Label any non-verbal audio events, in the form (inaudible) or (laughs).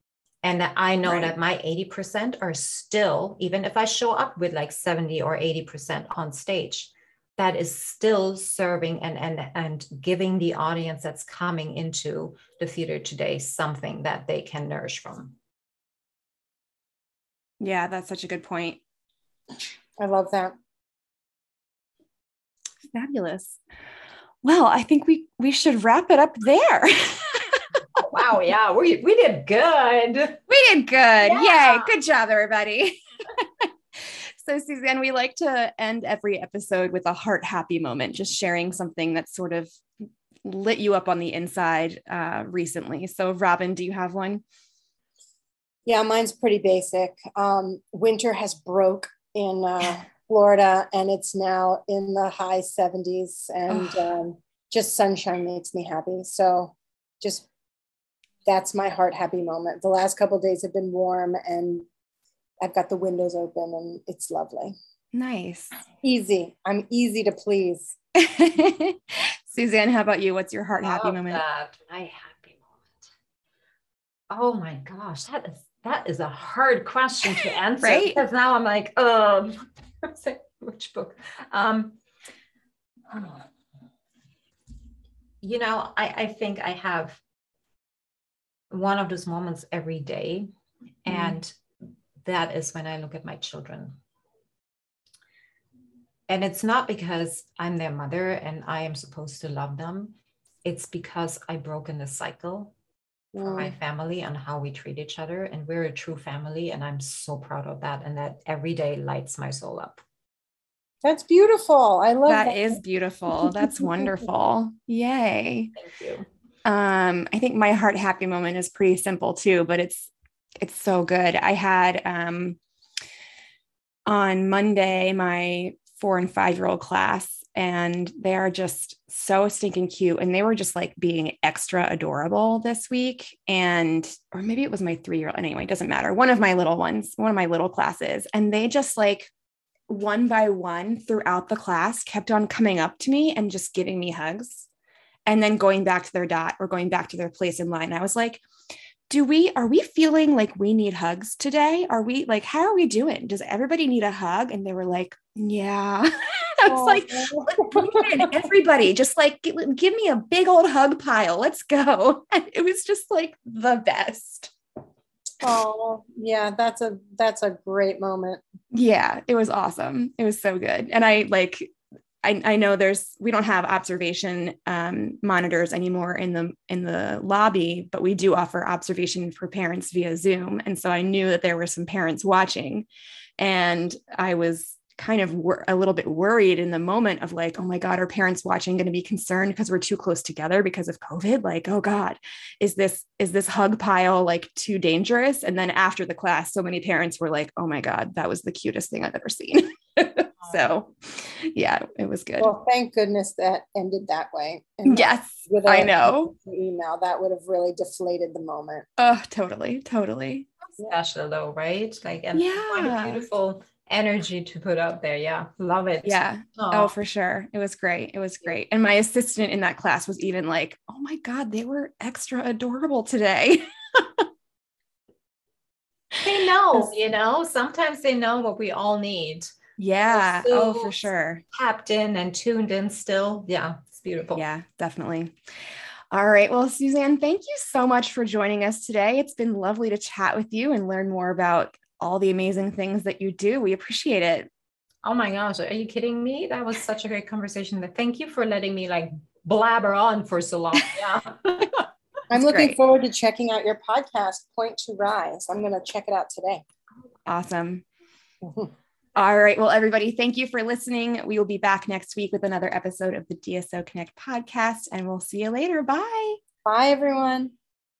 and that I know right. that my 80% are still, even if I show up with like 70 or 80% on stage, that is still serving and and and giving the audience that's coming into the theater today something that they can nourish from. Yeah, that's such a good point. I love that. Fabulous. Well, I think we we should wrap it up there. (laughs) wow, yeah, we we did good. We did good. Yeah. Yay. Good job, everybody. (laughs) so, Suzanne, we like to end every episode with a heart happy moment, just sharing something that sort of lit you up on the inside uh, recently. So, Robin, do you have one? Yeah, mine's pretty basic. Um, winter has broke in uh, Florida, and it's now in the high 70s, and um, just sunshine makes me happy. So, just that's my heart happy moment. The last couple days have been warm and I've got the windows open and it's lovely. Nice. Easy. I'm easy to please. (laughs) Suzanne, how about you? What's your heart happy moment? That. My happy moment. Oh my gosh, that is that is a hard question to (laughs) answer Right? because now I'm like, um, (laughs) which book? Um, you know, I, I think I have one of those moments every day, and that is when I look at my children. And it's not because I'm their mother and I am supposed to love them. It's because I broken the cycle for my Mm. family and how we treat each other. And we're a true family. And I'm so proud of that. And that every day lights my soul up. That's beautiful. I love that. That is beautiful. That's (laughs) wonderful. Yay. Thank you. Um, I think my heart happy moment is pretty simple too, but it's it's so good. I had um on Monday my four and five year old class, and they are just so stinking cute. And they were just like being extra adorable this week. And or maybe it was my three year old anyway, doesn't matter. One of my little ones, one of my little classes, and they just like one by one throughout the class kept on coming up to me and just giving me hugs and then going back to their dot or going back to their place in line. I was like, do we are we feeling like we need hugs today? Are we like how are we doing? Does everybody need a hug? And they were like, yeah. (laughs) I was like, bring in, everybody, just like give, give me a big old hug pile. Let's go. (laughs) And it was just like the best. oh, yeah, that's a that's a great moment. Yeah, it was awesome. It was so good. And I like I, I know there's we don't have observation um, monitors anymore in the in the lobby, but we do offer observation for parents via Zoom. And so I knew that there were some parents watching, and I was kind of wor- a little bit worried in the moment of like, oh my God, are parents watching going to be concerned because we're too close together because of COVID? Like, oh God, is this is this hug pile like too dangerous? And then after the class, so many parents were like, oh my God, that was the cutest thing I've ever seen. (laughs) so yeah, it was good. Well, thank goodness that ended that way. And yes, with I a- know. Email that would have really deflated the moment. Oh, totally, totally. Special though, right? Like, and what a Yeah. beautiful energy to put out there. Yeah. Love it. Yeah. Aw. Oh, for sure. It was great. It was great. And my assistant in that class was even like, oh my God, they were extra adorable today. (laughs) they know, you know, sometimes they know what we all need. Yeah. so oh, for sure. Tapped in and tuned in still. Yeah. It's beautiful. Yeah, definitely. All right. Well, Suzanne, thank you so much for joining us today. It's been lovely to chat with you and learn more about all the amazing things that you do. We appreciate it. Oh my gosh. Are you kidding me? That was such a great conversation. Thank you for letting me like blabber on for so long. (laughs) Yeah. I'm looking great. forward to checking out your podcast, Point to Rise. I'm going to check it out today. Awesome. (laughs) All right. Well, everybody, thank you for listening. We will be back next week with another episode of the DSO Connect podcast, and we'll see you later. Bye. Bye, everyone.